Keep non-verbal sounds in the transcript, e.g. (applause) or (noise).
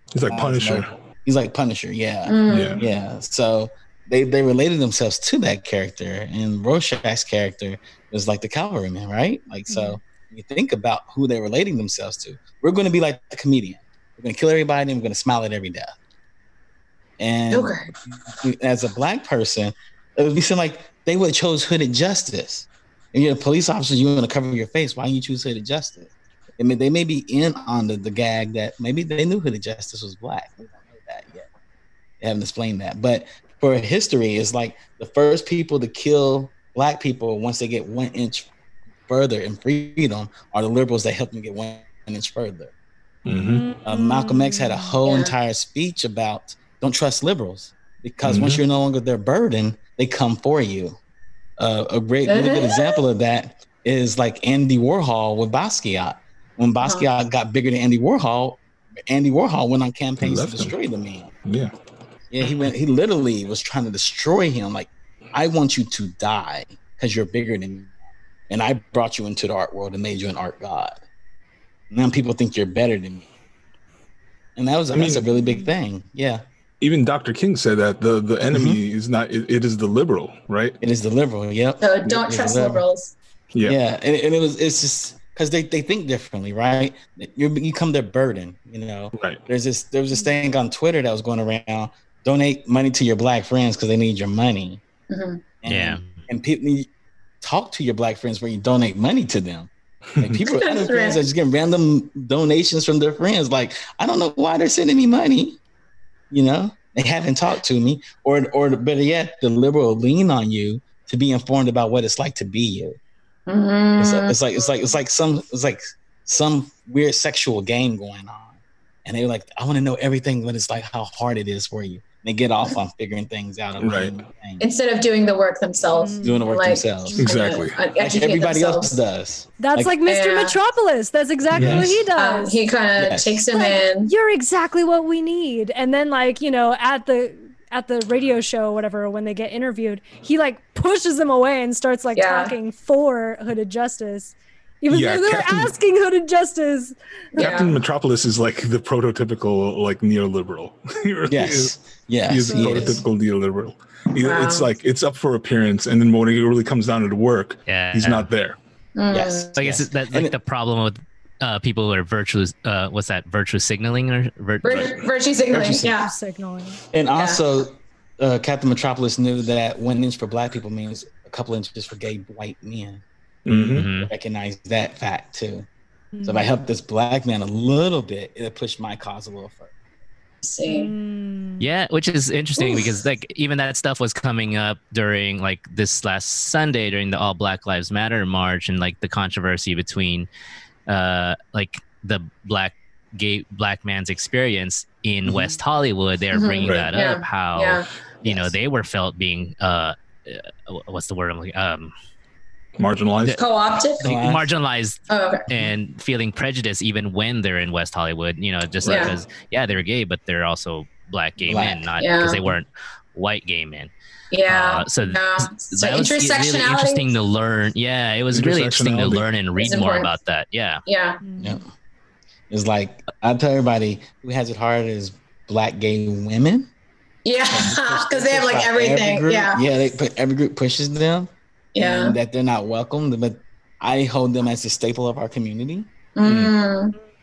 It's like Uh, Punisher. no. He's like Punisher, yeah. Mm. Yeah. Yeah. So they, they related themselves to that character, and Rorschach's character was like the cavalryman, right? Like, so you think about who they're relating themselves to. We're going to be like the comedian. We're going to kill everybody, and we're going to smile at every death. And Joker. as a black person, it would be something like they would have chose hooded justice. And you're a police officer, you want to cover your face. Why you choose hooded justice? I mean, they may be in on the, the gag that maybe they knew hooded justice was black. We don't know that yet. They haven't explained that. But for history, it's like the first people to kill black people once they get one inch further in freedom are the liberals that helped them get one inch further. Mhm. Uh, Mm-hmm. Malcolm X had a whole Yeah. entire speech about don't trust liberals because Mm-hmm. once you're no longer their burden, they come for you. Uh, a great really good example of that is like Andy Warhol with Basquiat. When Basquiat got bigger than Andy Warhol, Andy Warhol went on campaigns to Left him. destroy the man. Yeah. Yeah, he went. He literally was trying to destroy him. Like, I want you to die because you're bigger than me, and I brought you into the art world and made you an art god. Now people think you're better than me, and that was I mean- that's a really big thing. Yeah, Even Dr. King said that the the enemy Mm-hmm. is not. It, it is the liberal, right? it is the liberal. Yep. So don't trust Yeah. liberals. Yeah. Yeah, And, and it was. It's just because they they think differently, right? You become their burden. You know. Right. There's this there was this thing on Twitter that was going around. Donate money to your black friends because they need your money. Mhm. And- Yeah. and people you talk to your black friends when you donate money to them. Mhm. Like people, I know friends are just getting random donations from their friends. Like I don't know why they're sending me money. You know, they haven't talked to me, or or better yet, the liberal lean on you to be informed about what it's like to be you. Mhm. It's, it's like it's like it's like some it's like some weird sexual game going on, and they're like, I want to know everything, but it's like how hard it is for you. And they get off on figuring things out, and Right. learning things, Instead of doing the work Mm-hmm. themselves. doing the work like- themselves, Exactly. Uh, like educate everybody themselves. else does. That's like, Like- Mr. Yeah. Metropolis. That's exactly what Yes. he does. Um, he kind of Yes. takes him Like, in. You're exactly what we need. And then like, you know, at the at the radio show or whatever, when they get interviewed, he like pushes them away and starts like Yeah. talking for Hooded Justice. Even Yeah, though they're Captain- asking Hooded Justice. Captain Yeah. Metropolis is like the prototypical like neoliberal. (laughs) He really is. Yes. Yes. He is the he is. prototypical neoliberal. He- Wow. It's like it's up for appearance, and then when it really comes down to the work, Yeah. he's not there. Mm. Yes. So I guess yes. that's And like the problem with uh, people who are virtue. Uh, what's that? Virtue signaling or vir- Vir- virtue signaling. Virtue Yeah. Signaling. And also, uh, Captain Metropolis knew that one inch for black people means a couple inches for gay white men. Mhm. Mhm. Recognize that fact too. So if I help this black man a little bit, it'll push my cause a little further. See. Mm. Yeah, which is interesting Oof. because like even that stuff was coming up during like this last Sunday during the All Black Lives Matter march and like the controversy between uh like the black gay black man's experience in West Hollywood. They're Mhm. bringing Right. that Mm-hmm. Yeah. up. How yeah. you know Yes. they were felt being uh, uh what's the word I'm looking- um marginalized. Co-opted. Glass. marginalized Oh, okay. and feeling prejudice even when they're in West Hollywood. You know, just Yeah. because yeah they're gay, but they're also black gay Black. men, not Yeah. because they weren't white gay men. Yeah. Uh, so yeah. So that was really intersectionality. interesting to learn. Yeah, it was really interesting to Intersectionality. learn and read It's more important. about that. Yeah. yeah. Mm. Yeah. It's like I tell everybody who has it hard is black (laughs) gay women Yeah. Because they have like Every everything. group- yeah. yeah. They put every group pushes them. Yeah. and that they're not welcome. But I hold them as a staple of our community Mm.